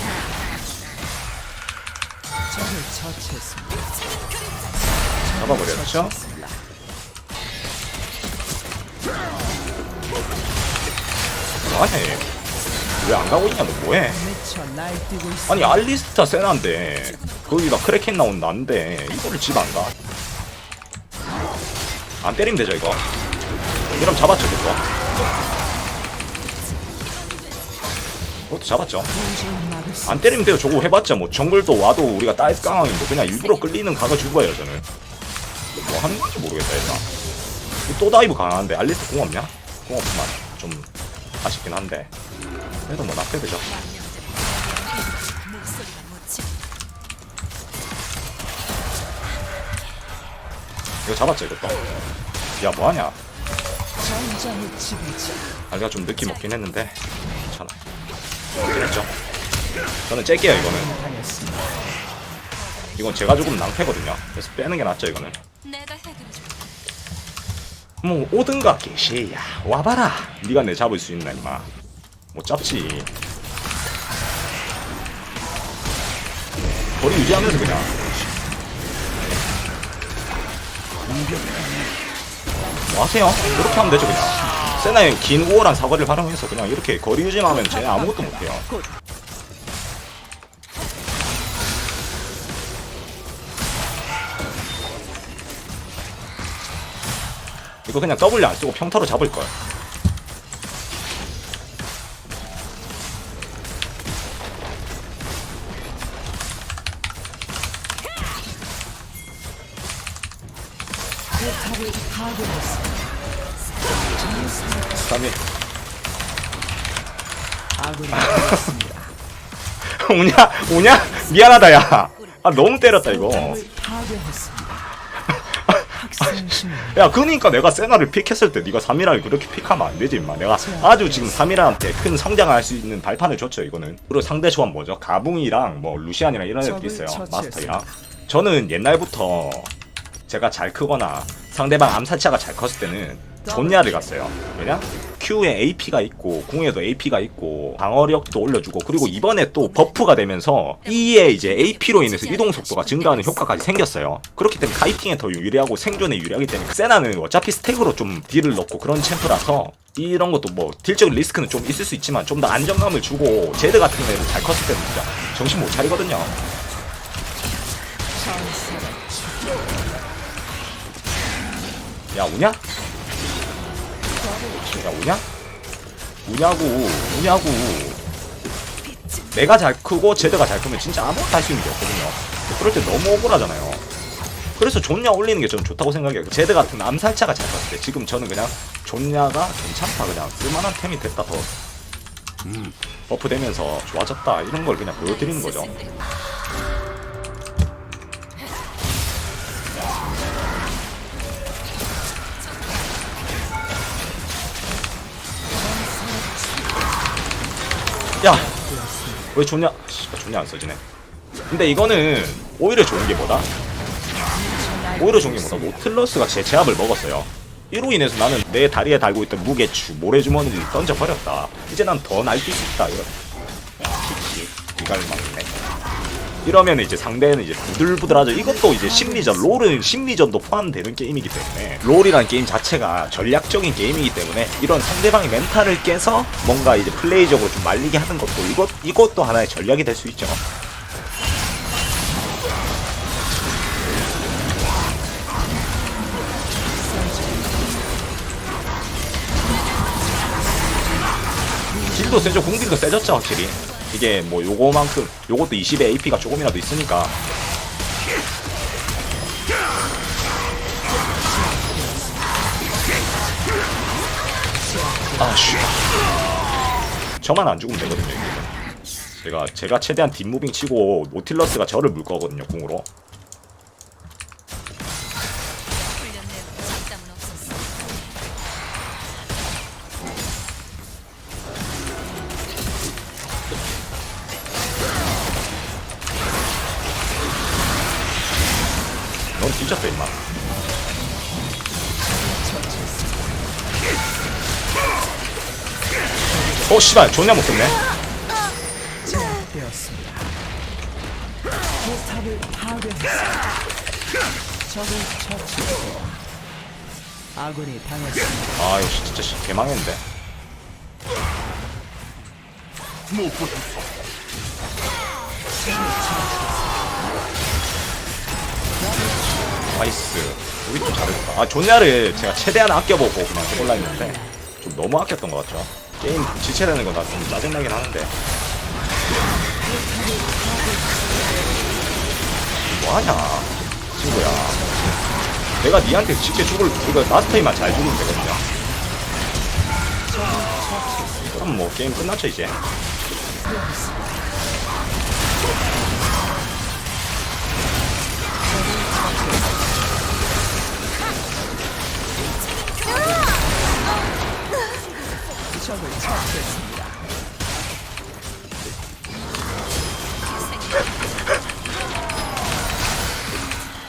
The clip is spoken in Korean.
잡아버렸죠? 뭐하네 왜안 가고 있냐 너 뭐해. 아니 알리스타 세나인데 거기다 크래켄 나온 난데 이거를 집 안 가? 안 때리면 되죠 이거 이러면 잡았죠 이거 그것도 잡았죠. 안 때리면 돼요. 저거 해봤자 뭐 정글도 와도 우리가 따이스 깡왕인데 그냥 일부러 끌리는 각을 죽어요 저는. 뭐 하는 건지 모르겠다 일단 또 다이브 강한데 알리스타 공 없냐? 공 없구만. 좀 아쉽긴 한데. 그래도 뭐 목소리가 묻힌 이거 잡았죠 이것도? 야 뭐하냐. 알가 좀 느낌 없긴 했는데 그랬죠. 저는 째게요 이거는. 이건 제가 조금 낭패거든요. 그래서 빼는 게 낫죠 이거는. 뭐 오든가 개시야. 와봐라. 네가 내 잡을 수 있나 임마. 못 잡지. 거리 유지하면서 그냥. 뭐 하세요? 이렇게 하면 되죠 그냥 세나의 긴 우월한 사거리를 활용해서 그냥 이렇게 거리 유지만 하면 쟤 아무것도 못해요 이거 그냥 W 안 쓰고 평타로 잡을 걸. 포탑을 파괴했습니다. 당했습니다. 오냐 오냐 미안하다 야. 아 너무 때렸다 이거. 야 그러니까 내가 세나를 픽했을 때 네가 3이라를 그렇게 픽하면 안 되지 임마 내가 아주 지금 3이라한테 큰 성장을 할수 있는 발판을 줬죠 이거는 그리고 상대 조합 뭐죠 가붕이랑 뭐 루시안이랑 이런 애들 있어요 마스터이랑 저는 옛날부터 제가 잘 크거나 상대방 암살자가 잘 컸을 때는 존냐를 갔어요 왜냐? Q에 AP가 있고 궁에도 AP가 있고 방어력도 올려주고 그리고 이번에 또 버프가 되면서 E에 이제 AP로 인해서 이동 속도가 증가하는 효과까지 생겼어요 그렇기 때문에 카이팅에 더 유리하고 생존에 유리하기 때문에 세나는 어차피 스택으로 좀 딜을 넣고 그런 챔프라서 이런 것도 뭐 딜적인 리스크는 좀 있을 수 있지만 좀 더 안정감을 주고 제드 같은 애를 잘 컸을 때는 진짜 정신 못 차리거든요 야 우냐? 야 우냐? 우냐고 우냐고. 내가 잘 크고 제드가 잘 크면 진짜 아무것도 할 수 있는 게 없거든요. 그럴 때 너무 억울하잖아요. 그래서 존냐 올리는 게 저는 좋다고 생각해요. 제드 같은 암살자가 잘 컸을 때 지금 저는 그냥 존냐가 괜찮다. 그냥 쓸만한 템이 됐다 더. 음, 버프 되면서 좋아졌다. 이런 걸 그냥 보여드리는 거죠 야! 왜 좋냐? 씨발 좋냐 안 써지네. 근데 이거는 오히려 좋은 게 뭐다? 오히려 좋은 게 뭐다? 노틀러스가 제 제압을 먹었어요. 이로 인해서 나는 내 다리에 달고 있던 무게추, 모래주머니를 던져버렸다. 이제 난 더 날뛸 수 있다. 이런. 이갈 막네. 이러면 이제 상대는 이제 부들부들하죠. 이것도 이제 심리전, 롤은 심리전도 포함되는 게임이기 때문에 롤이라는 게임 자체가 전략적인 게임이기 때문에 이런 상대방의 멘탈을 깨서 뭔가 이제 플레이적으로 좀 말리게 하는 것도 이것 이것도 하나의 전략이 될 수 있죠. 딜도 세죠, 공딜도 세졌죠 확실히. 이게 뭐 요거만큼 요것도 20의 AP가 조금이라도 있으니까. 아쉬 저만 안 죽으면 되거든요 이게. 제가 제가 최대한 뒷무빙 치고 노틸러스가 저를 물 거거든요 궁으로 뒤졌다 임마 어 씨발 존나 못 썼네 제압되었습니다. 포탑을 파괴했습니다. 적을 처치했고 아군이 당했습니다. 아 이거 진짜 씨, 개망했는데 나이스. 우리 좀 잘했다. 아 존야를 제가 최대한 아껴보고 그냥 해볼라 했는데 좀 너무 아꼈던 것 같죠? 게임 지체되는 건 나 좀 짜증나긴 하는데. 뭐하냐 친구야. 내가 니한테 지켜 죽을 이거 마스터이만 잘 죽으면 되거든요. 그럼 뭐 게임 끝났죠 이제